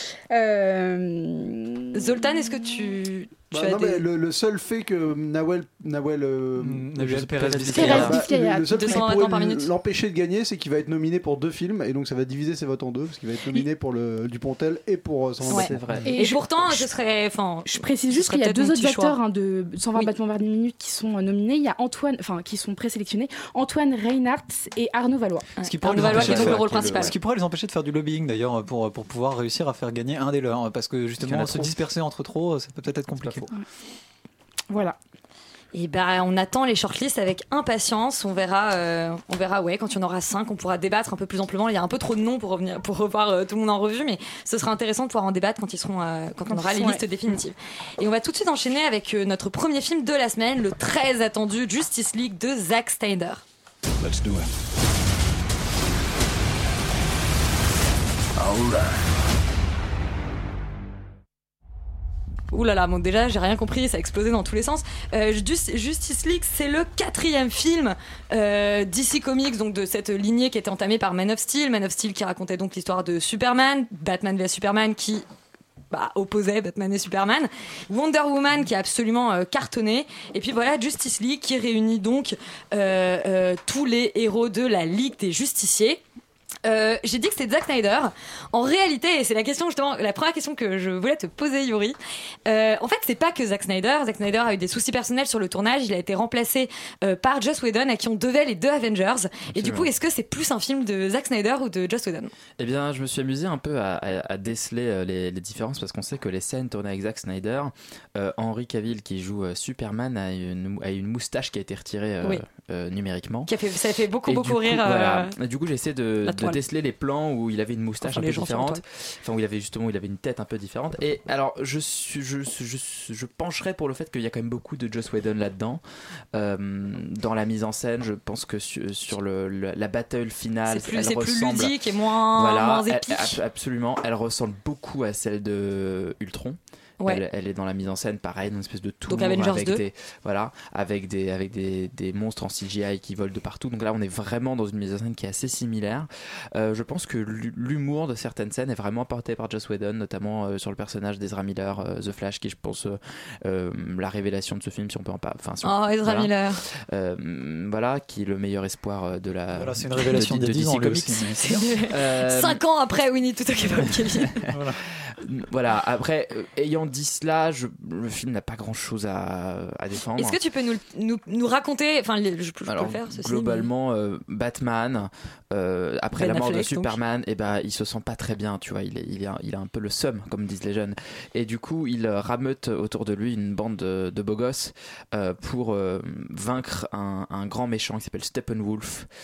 Euh... Zoltan, est-ce que tu Bah as non, des... mais le, le seul fait que Nawel, Nawel, euh, Mm, sais Pérez pas- Vizcaya. Bah, Vizcaya. le- le seul truc 220 qui bâtons pourrait par minute. l'empêcher de gagner, c'est qu'il va être nominé pour deux films et donc ça va diviser ses votes en deux parce qu'il va être nominé pour le Dupontel et pour euh, 120 Ouais. C'est vrai. Et, je- pourtant. Enfin, Je précise juste qu'il y a deux autres acteurs hein, de 120 Oui. battements par minute qui sont euh, nominés. Il y a Antoine, enfin qui sont présélectionnés, Antoine Reinhardt et Arnaud Valois. Ce qui Arnaud pourrait les Valois qui empêcher est de donc le faire- rôle principal. Ce qui pourrait les empêcher de faire du lobbying d'ailleurs pour, pour pouvoir réussir à faire gagner un des leurs. Parce que justement, se disperser entre trop, ça peut peut-être être compliqué. Voilà. Et ben, on attend les shortlists avec impatience. On verra, euh, on verra, ouais, quand il y en aura cinq, on pourra débattre un peu plus amplement. Il y a un peu trop de noms pour revenir, pour revoir euh, tout le monde en revue, mais ce sera intéressant de pouvoir en débattre quand ils seront, euh, quand, Quand on aura les listes définitives. Et on va tout de suite enchaîner avec euh, notre premier film de la semaine, le très attendu Justice League de Zack Snyder. Let's do it. Ouh là là, déjà j'ai rien compris, ça a explosé dans tous les sens. Euh, Just- Justice League, c'est le quatrième film euh, DC Comics, donc de cette lignée qui était entamée par Man of Steel. Man of Steel qui racontait donc l'histoire de Superman, Batman vs Superman qui bah, opposait Batman et Superman, Wonder Woman qui a absolument euh, cartonné, et puis voilà Justice League qui réunit donc euh, tous les héros de la Ligue des Justiciers. Euh, j'ai dit que c'était Zack Snyder. En réalité, et c'est la question justement, la première question que je voulais te poser, Yuri. Euh, en fait, c'est pas que Zack Snyder. Zack Snyder a eu des soucis personnels sur le tournage. Il a été remplacé euh, par Joss Whedon, à qui on devait les deux Avengers. Et du coup, est-ce que c'est plus un film de Zack Snyder ou de Joss Whedon? Eh bien, je me suis amusé un peu à, à- à déceler les, les différences parce qu'on sait que les scènes tournées avec Zack Snyder, Henry Cavill qui joue Superman a une, a une moustache qui a été retirée Oui. numériquement. Qui a fait, ça a fait beaucoup Et beaucoup du rire. voilà. Du coup, j'ai essayé de, toile. déceler les plans où il avait une moustache Enfin, un peu différente. Enfin, où il avait justement, où il avait une tête un peu différente. Et alors, je, je, je, je pencherais pour le fait qu'il y a quand même beaucoup de Joss Whedon là-dedans. Euh, dans la mise en scène, je pense que sur, sur le, le- la battle finale, C'est plus, elle ludique et moins, Voilà, moins épique. ab- absolument. Elle ressemble beaucoup à celle de Ultron. Ouais. Elle, elle est dans la mise en scène, pareil, dans une espèce de tour Donc Avengers avec 2. des voilà, avec des avec des, des monstres en CGI qui volent de partout. Donc là, on est vraiment dans une mise en scène qui est assez similaire. Euh, je pense que l'hu- l'humour de certaines scènes est vraiment apporté par Joss Whedon, notamment euh, sur le personnage d'Ezra Miller, euh, The Flash, qui je pense euh, euh, la révélation de ce film, si on peut en pas. Enfin, si on- Oh, Ezra voilà. Miller. Euh, voilà, qui est le meilleur espoir euh, de la. Voilà, c'est une révélation de, a de 10 DC ans, Comics. aussi, mais c'est Euh, Cinq ans après We Need to Talk About Kevin. Voilà. Voilà. Après, euh, ayant dit cela, je- le film n'a pas grand-chose à, à défendre. Est-ce que tu peux nous, nous, nous raconter, enfin, je, je peux Alors, le faire, ceci, globalement, euh, Batman, euh, après Ben la mort de Affleck, donc. Superman, eh ben, il se sent pas très bien, tu vois. Il, est, il, est un, il a un peu le seum, comme disent les jeunes. Et du coup, il rameute autour de lui une bande de, de beaux gosses euh, pour euh, vaincre un, un grand méchant qui s'appelle Steppenwolf.